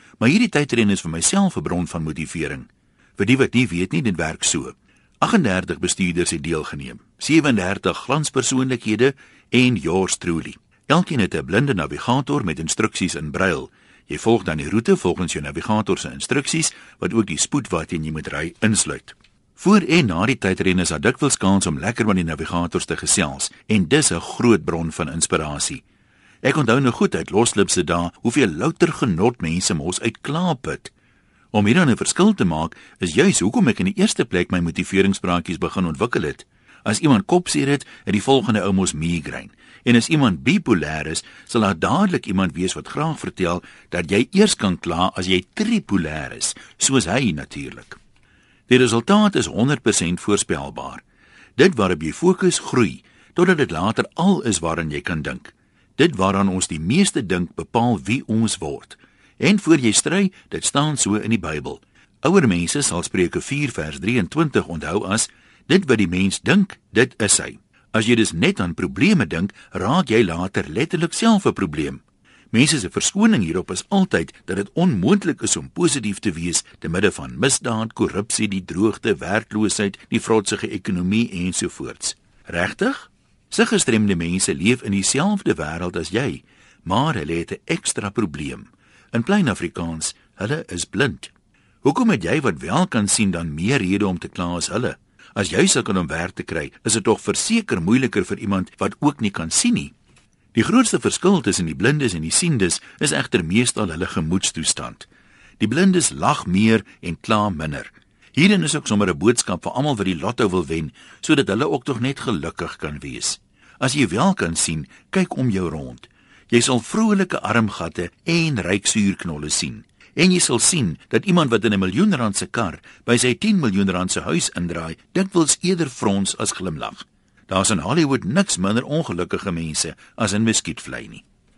Maar hierdie tydren is vir myself 'n bron van motivering. Vir die wat nie weet nie, dit werk so. 38 bestuurders het deelgeneem. 37 glanspersoonlikhede en yours truly. Elkeen het 'n blinde navigator met instruksies in brail. Jy volg dan die roete volgens jou navigator se instruksies wat ook die spoed waarteen jy moet ry insluit. Voor en na die tydren is daar dikwels kans om lekker met die navigators te gesels en dis 'n groot bron van inspirasie. Ek onthou nou goed uit loslipse dae hoeveel louter genot mense mos uitklaapit. Om hier 'n verskil te maak, is juis hoekom ek in die eerste plek my motiveringspraatjies begin ontwikkel het. As iemand kopseer het, het die volgende ou mos migraine. En as iemand bipolêr is, sal daar dadelik iemand wees wat graag vertel dat jy eers kan kla as jy tripolêr is, soos hy natuurlik. Die resultaat is 100% voorspelbaar. Dit waarop jy fokus groei totdat dit later al is waaraan jy kan dink. Dit waaraan ons die meeste dink bepaal wie ons word. En voor jy stry, dit staan so in die Bybel. Ouer mense sal Spreuke 4 vers 23 onthou as Dit wat die mens dink, dit is hy. As jy dus net aan probleme dink, raak jy later letterlik self 'n probleem. Mense se verskoning hierop is altyd dat dit onmoontlik is om positief te wees te midde van misdaad, korrupsie, die droogte, werkloosheid, die vrotsige ekonomie ensovoorts. Regtig? Sig gestremde mense leef in dieselfde wêreld as jy, maar hulle het 'n ekstra probleem. In plain Afrikaans, hulle is blind. Hoekom het jy wat wel kan sien dan meer rede om te kla as hulle? As jy sukkel om werk te kry, is dit tog verseker moeiliker vir iemand wat ook nie kan sien nie. Die grootste verskil tussen die blindes en die siendes is egter meestal hulle gemoedstoestand. Die blindes lag meer en kla minder. Hierin is ook sommer 'n boodskap vir almal wat die lotto wil wen, sodat hulle ook tog net gelukkig kan wees. As jy wel kan sien, kyk om jou rond. Jy sal vrolike armgatte en ryk suurknolle sien. En jy sal sien dat iemand wat in 'n miljoen rand se kar by sy 10 miljoen rand se huis indraai, dikwels eerder frons as glimlag. Daar's in Hollywood niks minder ongelukkige mense as in Mesquite nie.